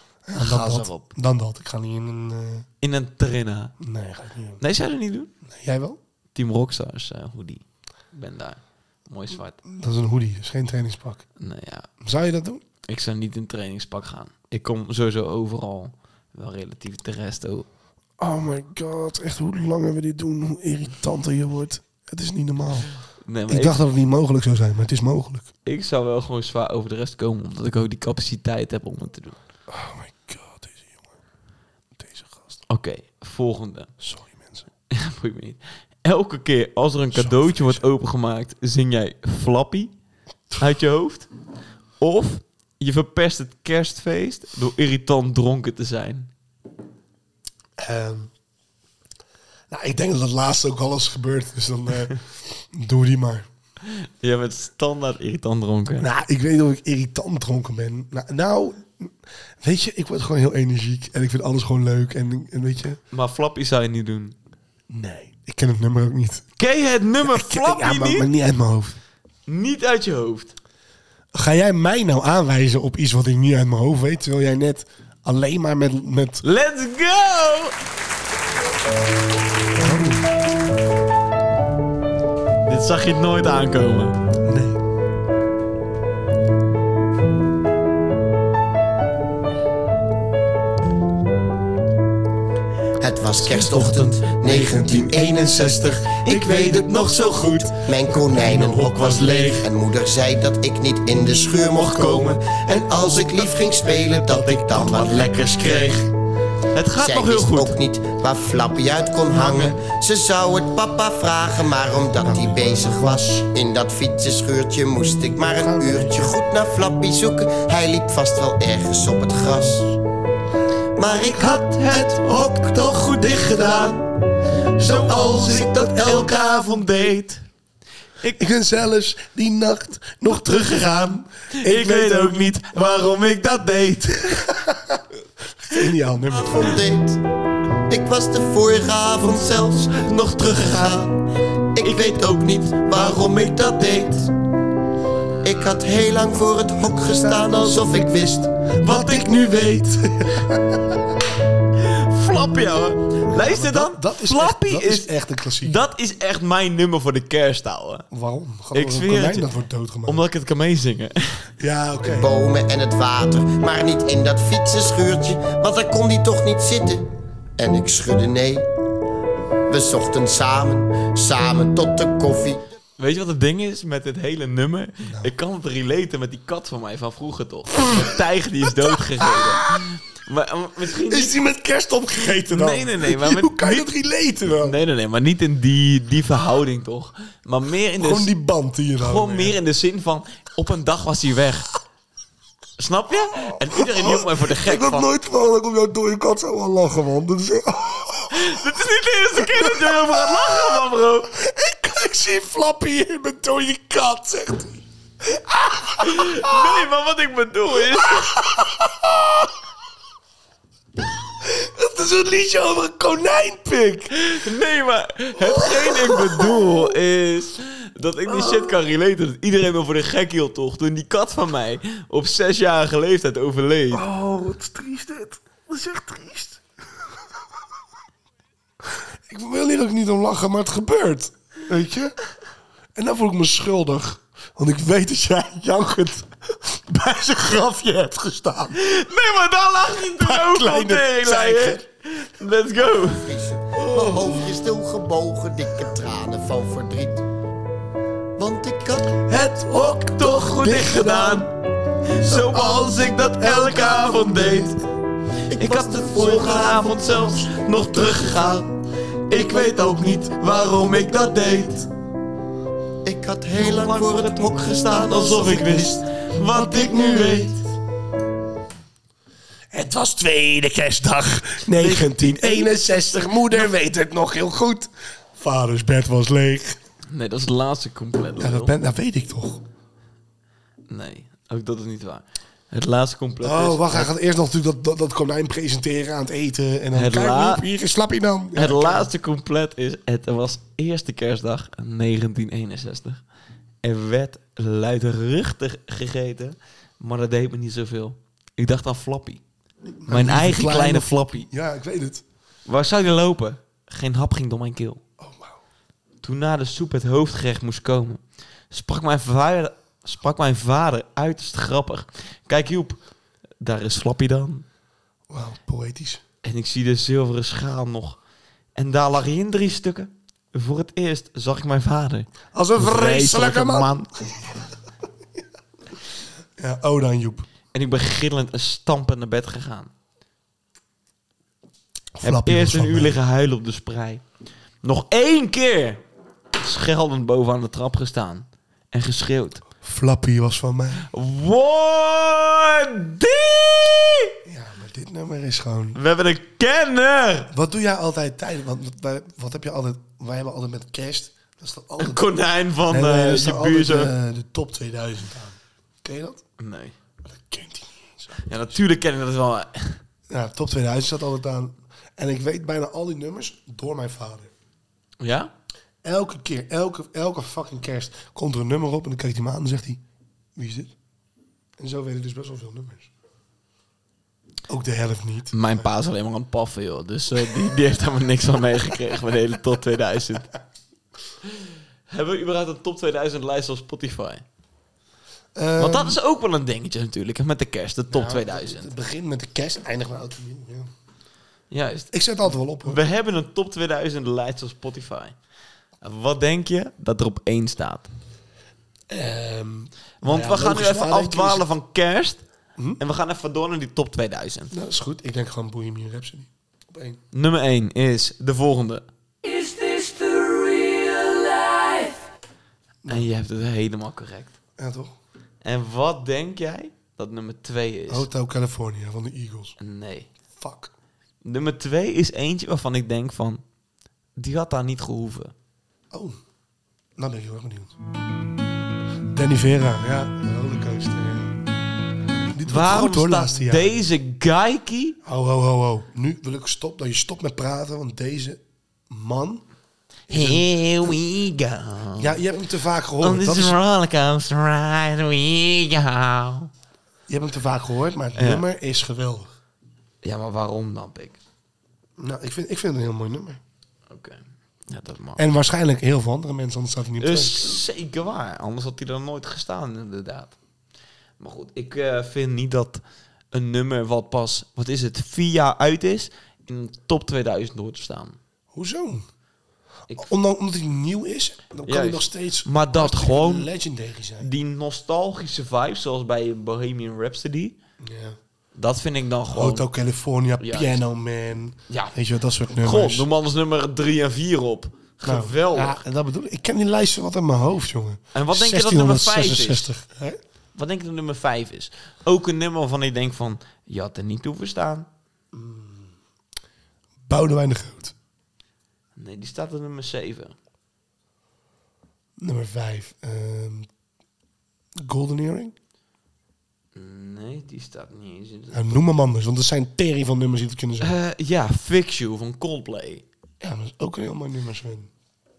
Ja, dan Ga dat. zo op. Dan dat. Ik ga niet in een... eh, In een trinna. Nee, ga ik niet doen. Nee, zou je dat niet doen? Jij wel? Team Rockstars eh, hoodie. Ik ben daar. Mooi zwart. Dat is een hoodie, dus geen trainingspak. Nou ja, Zou je dat doen? ik zou niet in trainingspak gaan. Ik kom sowieso overal wel relatief de rest over. Oh my god, echt hoe langer we dit doen, hoe irritanter je wordt. Het is niet normaal. Nee, maar Ik dacht dat het niet mogelijk zou zijn, maar het is mogelijk. ik zou wel gewoon zwaar over de rest komen, omdat ik ook die capaciteit heb om het te doen. Oh my god, deze jongen. Deze gast. Oké, volgende. Sorry mensen. Ja, boeit me niet. Elke keer als er een cadeautje wordt opengemaakt, zing jij Flappy uit je hoofd. Of je verpest het kerstfeest door irritant dronken te zijn. Ehm, nou, ik denk dat het laatste ook al is gebeurd, dus dan eh, doe die maar. Je bent standaard irritant dronken. Nou, ik weet niet of ik irritant dronken ben. Nou, nou, weet je, ik word gewoon heel energiek en ik vind alles gewoon leuk. En, en weet je, Maar Flappy zou je niet doen. nee, ik ken het nummer ook niet. Ken je het nummer Ik- Flappy ja, maar, niet? maar niet uit mijn hoofd. Niet uit je hoofd. Ga jij mij nou aanwijzen op iets wat ik niet uit mijn hoofd weet, terwijl jij net alleen maar met... met Let's go! Dit zag je nooit aankomen. nee. Het was kerstochtend 1961, ik weet het nog zo goed. Mijn konijnenhok was leeg en moeder zei dat ik niet in de schuur mocht komen. En als ik lief ging spelen, dat ik dan wat lekkers kreeg. Het gaat Zij nog heel wist goed. ook niet waar Flappy uit kon hangen. Ze zou het papa vragen, maar omdat hij bezig was in dat fietsenschuurtje, moest ik maar een uurtje goed naar Flappy zoeken. Hij liep vast wel ergens op het gras. Maar ik had het hok toch goed dicht gedaan. Zoals ik dat elke avond deed. Ik ben zelfs die nacht nog teruggegaan. Ik, weet ook niet waarom ik dat deed. Geniaal nummer. Avond deed. Ik was de vorige avond zelfs nog teruggegaan. Ik weet ook niet waarom ik dat deed. Ik had heel lang voor het hok gestaan alsof ik wist Wat ik nu weet. Flappy, ouwe. Luister dan. Dat, dat, is, Flappy echt, dat is, echt een klassiek. Dat is echt mijn nummer voor de kerst, ouwe. Waarom? Gaat Ik er zweer een konijn het je. dat wordt doodgemaakt. Omdat ik het kan meezingen. Ja, oké. bomen en het water, maar niet in dat fietsenschuurtje, want daar kon die toch niet zitten. En ik schudde nee. We zochten samen, samen tot de koffie. Weet je wat het ding is met dit hele nummer? Nou. Ik kan het relaten met die kat van mij van vroeger toch? De tijger die is doodgegeten. Maar eh, misschien niet- Is die met kerst opgegeten dan? Nee, nee, nee, maar met- Hoe kan je dat relaten dan? Nee, nee, nee, maar niet in die, die verhouding toch? Maar meer in de, Gewoon die band die je dan... dus- gewoon meer in de zin van: op een dag was hij weg. Snap je? En iedereen hield mij voor de Ik gek heb van. nooit gewoon dat ik op jouw dode kat zo aan lachen, man. Dat is Dit is niet de eerste keer dat je erover gaat lachen, man, bro. ik, ik zie Flappy in mijn dode kat, zegt hij. Nee, maar wat ik bedoel is. Dat is een liedje over een konijnpik. Nee, maar hetgeen ik bedoel is dat ik die shit kan relaten. Dat iedereen me voor de gek hield, toch? Toen die kat van mij op zesjarige leeftijd overleed. Oh, wat is triest dit. Dat is echt triest. ik wil hier ook niet om lachen, maar het gebeurt. Weet je? En dan voel ik me schuldig. Want ik weet dat jij jankend bij zijn grafje hebt gestaan. Nee, maar daar lag niet de over op kleine de tijger. Let's go. Mijn hoofdje stil gebogen, dikke tranen van verdriet. Want ik had Het hok toch goed dicht gedaan. Zoals ik dat elke avond deed. Ik had de vorige avond zelfs nog teruggegaan. Ik weet ook niet waarom ik dat deed. Ik had heel lang Lang voor het hok gestaan alsof ik wist. wat ik nu weet. Het was tweede kerstdag 1961. Moeder weet het nog heel goed. Vaders bed was leeg. Nee, dat is het laatste compleet. Ja, dat, ben, dat weet ik toch. Nee, ook dat is niet waar. Het laatste compleet Oh, is... wacht. Hij gaat eerst nog natuurlijk dat, dat, dat konijn presenteren aan het eten. En dan Het kijk, la- Joep, hier is Slappy dan. Ja, Het kijk. laatste compleet is... Het was eerste kerstdag 1961. Er werd luidruchtig gegeten, maar dat deed me niet zoveel. Ik dacht aan Flappy. Mijn eigen kleine- kleine, Flappy. Ja, ik weet het. Waar zou die lopen? Geen hap ging door mijn keel. Oh, wauw. Toen na de soep het hoofdgerecht moest komen, sprak mijn vader, sprak mijn vader uiterst grappig. Kijk Joep, daar is Flappy dan. Wauw, poëtisch. En ik zie de zilveren schaal nog. En daar lag hij in drie stukken. Voor het eerst zag ik mijn vader. Als een vreselijke man. Ja, oh dan Joep. En ik ben gillend en stampend naar bed gegaan. Heb Flappy eerst was een van uur mij. liggen huilen op de sprei. Nog één keer! Scheldend bovenaan de trap gestaan. En geschreeuwd. Flappy was van mij. Wordie! Ja, maar dit nummer is gewoon... We hebben een kenner! Wat doe jij altijd tijdens... Want wij- wat heb je altijd... Wij hebben altijd met kerst... Dat is dan altijd... Een konijn van Nee, nee, eh, er staat je altijd, buurzo. eh, de top 2000 aan. Ken je dat? Nee. Dat kent hij niet eens. Ja, natuurlijk ken ik dat wel. Ja, top 2000 staat altijd aan. En ik weet bijna al die nummers door mijn vader. Ja? Elke keer, elke, elke fucking kerst komt er een nummer op en dan kijkt hij me aan en zegt hij... Wie is dit? En zo weet ik dus best wel veel nummers. Ook de helft niet. Mijn pa is alleen maar aan het paffen, joh. Dus eh, die, die heeft helemaal niks van meegekregen met de hele top 2000. Hebben we überhaupt een top 2000 lijst op Spotify? Eh, Want dat is ook wel een dingetje natuurlijk, hè, met de kerst, de top Het 2000. begint met de kerst, eindigt met oud en nieuw, ja. Juist. Ik zet altijd wel op. hoor. We hebben een top 2000 lijst op Spotify. Wat denk je dat er op één staat? Ehm, Want ja, we gaan nu Ehm, nou logisch Hm? even nadenken is- afdwalen van kerst En we gaan even door naar die top 2000. Nou, dat is goed. Ik denk gewoon Bohemian Rhapsody. Op één. Nummer 1 is de volgende. Is this the real life? En je hebt het helemaal correct. Ja, toch? En wat denk jij dat nummer 2 is? Hotel California van de Eagles. Nee. Fuck. Nummer 2 is eentje waarvan ik denk van... Die had daar niet gehoeven. Oh, nou ben ik heel erg benieuwd. Danny Vera, ja. De rollercoaster, ja. Dit Waarom staat laatste jaar. deze Geikie Ho, ho, ho, ho. Nu wil ik stop, dat je stopt met praten, want deze man... Here we go. Ja, je hebt hem te vaak On gehoord. Dat Oh, this is, rollercoaster ride we go. je hebt hem te vaak gehoord, maar het Ja. nummer is geweldig. Ja, maar waarom dan, Pik? Nou, ik vind, ik vind het een heel mooi nummer. Oké. Ja, dat mag. En waarschijnlijk heel veel andere mensen, anders staat hij niet op twee. Dus zeker waar. Anders had hij er nooit gestaan, inderdaad. Maar goed, ik eh, vind niet dat een nummer wat pas, wat is het, vier jaar uit is, in de top 2000 hoort te staan. Hoezo? Ik- Omdat, omdat hij nieuw is, dan kan hij Juist. nog steeds Maar dat gewoon legendary zijn. die nostalgische vibe, zoals bij Bohemian Rhapsody, Ja. dat vind ik dan gewoon... Hotel California, Ja. Piano Man. Ja. Weet je wel, dat soort nummers. God, noem anders nummer 3 en 4 op. Nou, Geweldig. Ja, en dat bedoel ik. Ik ken die lijst wat in mijn hoofd, jongen. En wat denk je dat nummer vijf is? 1666, hè? Wat denk ik dat nummer 5 is? Ook een nummer waarvan ik denk van, je had er niet toe verstaan. Boudewijn de Groot. Nee, die staat op nummer 7. Nummer 5. Golden Earring. Nee, die staat niet eens in de Nou, noem hem anders, want er zijn tering van nummers die het kunnen zijn. Eh, ja, Fix You van Coldplay. Ja, maar dat is ook een heel mooi nummer, Sven.